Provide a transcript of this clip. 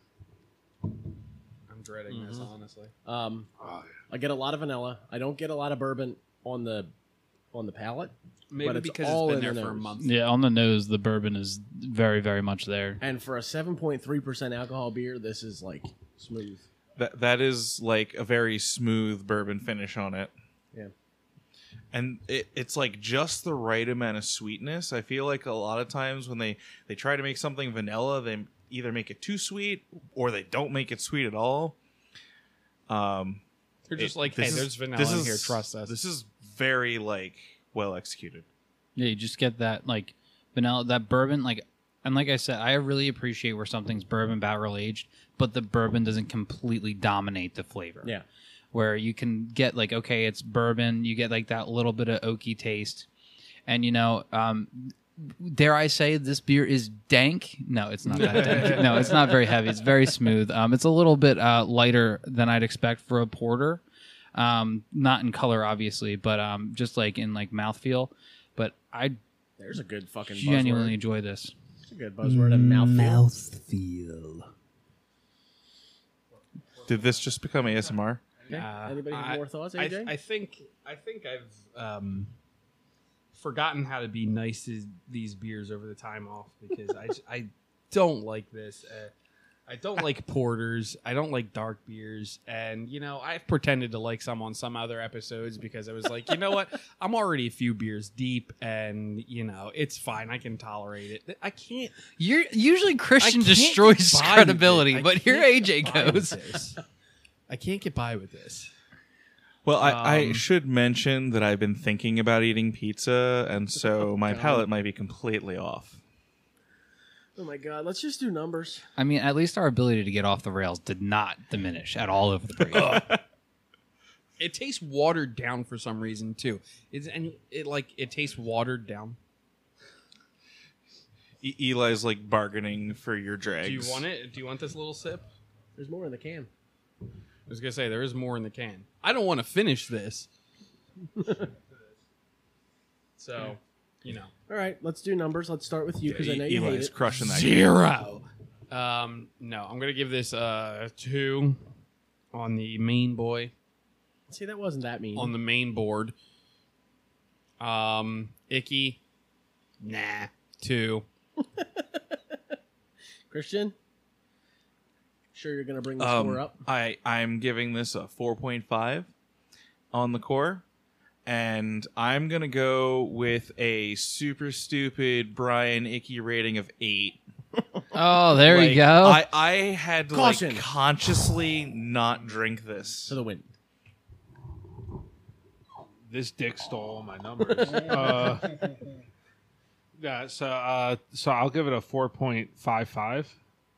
I'm dreading this honestly. Um, Oh, I get a lot of vanilla. I don't get a lot of bourbon on the on the palate. Maybe it's because all it's been in there the for a nose. month. yeah, on the nose, the bourbon is very, very much there. And for a 7.3% alcohol beer, this is like smooth. That that is like a very smooth bourbon finish on it. Yeah. And it, it's like just the right amount of sweetness. I feel like a lot of times when they they try to make something vanilla, they either make it too sweet or they don't make it sweet at all. Um, They're just it- like, hey, this is- there's vanilla this in is- here. Trust us. This is very like well executed. Yeah, you just get that like vanilla, that bourbon, like, and like I said, I really appreciate where something's bourbon barrel aged, but the bourbon doesn't completely dominate the flavor. Yeah. where you can get like okay it's bourbon you get like that little bit of oaky taste and you know um dare i say this beer is dank no it's not that dank no it's not very heavy it's very smooth um it's a little bit uh lighter than i'd expect for a porter um not in color obviously but um just like in like mouthfeel but i There's a good fucking buzzword. genuinely enjoy this It's a good buzzword. A mouthfeel. Mouthfeel. Did this just become ASMR? Yeah. Uh, Anybody have I- more thoughts, I, AJ? I think I think I've um, forgotten how to be nice to these beers over the time off because I j- I don't like this. Uh, I don't like porters. I don't like dark beers. And you know, I've pretended to like some on some other episodes because I was like, you know what, I'm already a few beers deep, and you know, it's fine. I can tolerate it. I can't. you're usually christian I can't destroys get by with it. credibility I but here can't aj get by with goes this. I can't get by with this. Well, I, I Um, should mention that I've been thinking about eating pizza, and Oh, so my palate might be completely off. oh my god, let's just do numbers. I mean, at least our ability to get off the rails did not diminish at all over the break. It tastes watered down for some reason too. It's and it like it tastes watered down. E- Eli's like bargaining for your dregs. Do you want it? Do you want this little sip? There's more in the can. I was gonna say there is more in the can. I don't want to finish this. so, you know, All right, let's do numbers. Let's start with you because I know E- you hate Eli's it. crushing that. zero. Um, no, I'm gonna give this uh two on the main boy See, that wasn't that mean. on the main board. Um, icky. Nah, two. Christian, sure you're gonna bring the Um, score up. I I'm giving this a 4.5 on the core, and I'm gonna go with a super stupid Brian Icky rating of eight. oh, there Like, you go. I I had to Caution. like consciously not drink this. To the wind. This dick stole all my numbers. uh, yeah, so uh, so I'll give it a four point five five.